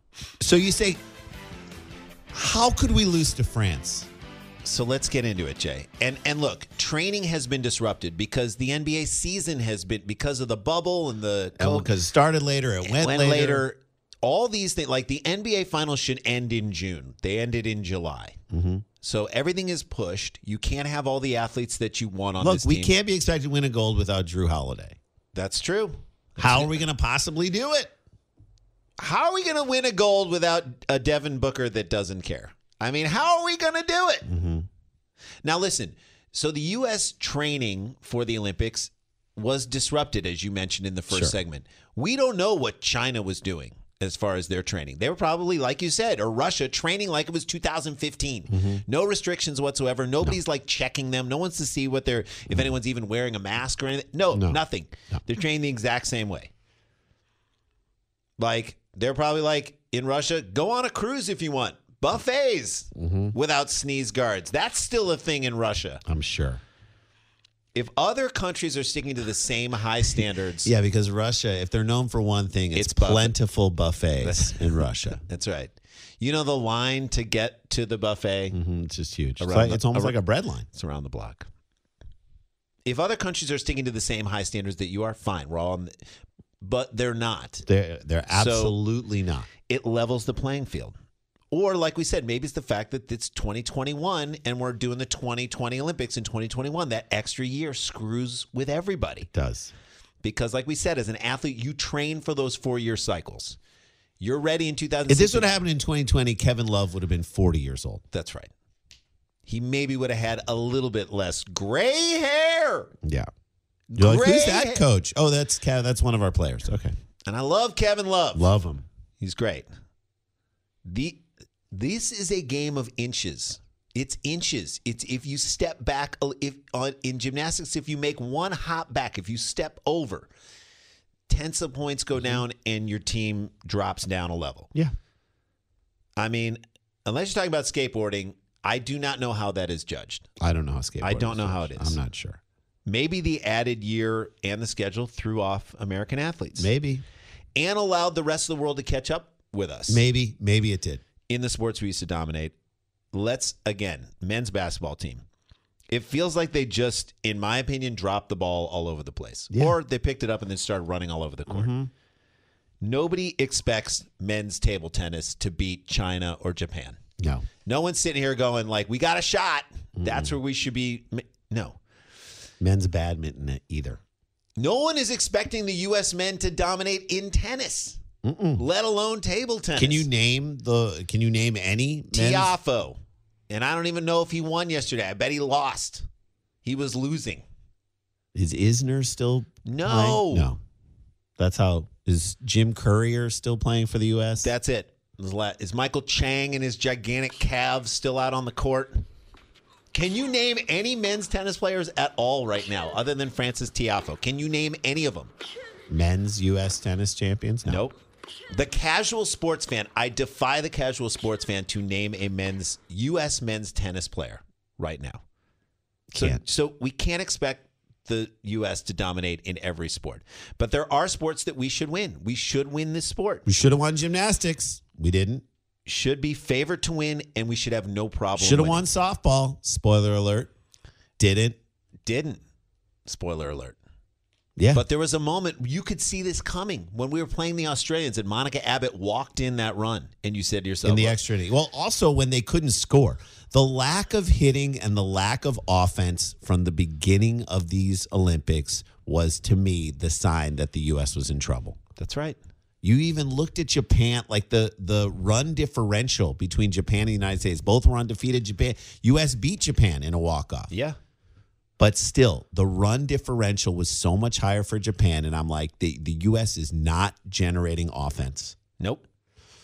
So you say, how could we lose to France? So let's get into it, Jay. And and look, training has been disrupted because the NBA season has been because of the bubble and the Because it started later, it, went, went later. later. All these things, like the NBA finals should end in June. They ended in July. Mm-hmm. So everything is pushed. You can't have all the athletes that you want on Look, this we team. can't be expected to win a gold without Drew Holiday. That's true. How are we going to possibly do it? How are we going to win a gold without a Devin Booker that doesn't care? I mean, how are we going to do it? Now, listen. So the U.S. training for the Olympics was disrupted, as you mentioned in the first segment. We don't know what China was doing. as far as their training. They were probably, like you said, or Russia training like it was 2015. No restrictions whatsoever. Nobody's like checking them. No one's to see what they're, if anyone's even wearing a mask or anything. No, No. nothing. They're trained the exact same way. Like, they're probably like in Russia, go on a cruise if you want. Buffets without sneeze guards. That's still a thing in Russia. I'm sure. If other countries are sticking to the same high standards, Yeah, because Russia, if they're known for one thing, it's, It's buffet. plentiful buffets in Russia. that's right. You know the line to get to the buffet? hmm it's just huge. It's, Around like, the- it's almost around- like a bread line. It's around the block. If other countries are sticking to the same high standards that you are, fine. We're all on the, but they're not. They're they're absolutely not. It levels the playing field. Or like we said, maybe it's the fact that it's 2021 and we're doing the 2020 Olympics in 2021. That extra year screws with everybody. Does Because like we said, as an athlete, you train for those four-year cycles. You're ready in 2000. if this would have happened in 2020, Kevin Love would have been 40 years old. That's right. He maybe would have had a little bit less gray hair. Yeah. You're like, who's Gray that hair. coach? Oh, that's Kev, that's one of our players. Okay, And I love Kevin Love. love him. He's great. The this is a game of inches. It's inches. It's if you step back a- if on in gymnastics if you make one hop back, if you step over, tens of points go down and your team drops down a level. Yeah, I mean, unless you're talking about skateboarding, I do not know how that is judged. I don't know how skateboarding. I don't know is. how it is. I'm not sure. Maybe the added year and the schedule threw off American athletes Maybe, and allowed the rest of the world to catch up with us. maybe, maybe it did. in the sports we used to dominate. Let's again, men's basketball team. It feels like they just, in my opinion, dropped the ball all over the place, Yeah. Mm-hmm. or they picked it up and then started running all over the court. Nobody expects men's table tennis to beat China or Japan. No, No one's sitting here going like, "We got a shot." That's where we should be. No, men's badminton e-, either. no one is expecting the U.S. men to dominate in tennis, let alone table tennis. Can you name the? Can you name any? men's- Tiafo. And I don't even know if he won yesterday. I bet he lost. He was losing. Is Isner still? No. playing? no. That's how. Is Jim Courier still playing for the U.S.? That's it. Is la- Is Michael Chang and his gigantic calves still out on the court? Can you name any men's tennis players at all right now, other than Francis Tiafo? Can you name any of them? men's U.S. tennis champions? No. Nope. The casual sports fan, I defy the casual sports fan to name a men's U.S. men's tennis player right now. So, Can't. so we can't expect the U.S. to dominate in every sport, but there are sports that we should win. We should win this sport. We should have won gymnastics. We didn't. Should be favored to win, and we should have no problem. Should have winning. won softball. Spoiler alert. Didn't. Didn't. Spoiler alert. Yeah. But there was a moment you could see this coming when we were playing the Australians, and Monica Abbott walked in that run, and you said to yourself, in the "Look, extra inning. Well, also when they couldn't score, the lack of hitting and the lack of offense from the beginning of these Olympics was to me the sign that the U.S. was in trouble. "That's right." You even looked at Japan, like the the run differential between Japan and the United States. Both were undefeated. Japan, U.S. beat Japan in a walk off. Yeah. But still, the run differential was so much higher for Japan. And I'm like, the, the U.S. is not generating offense. Nope.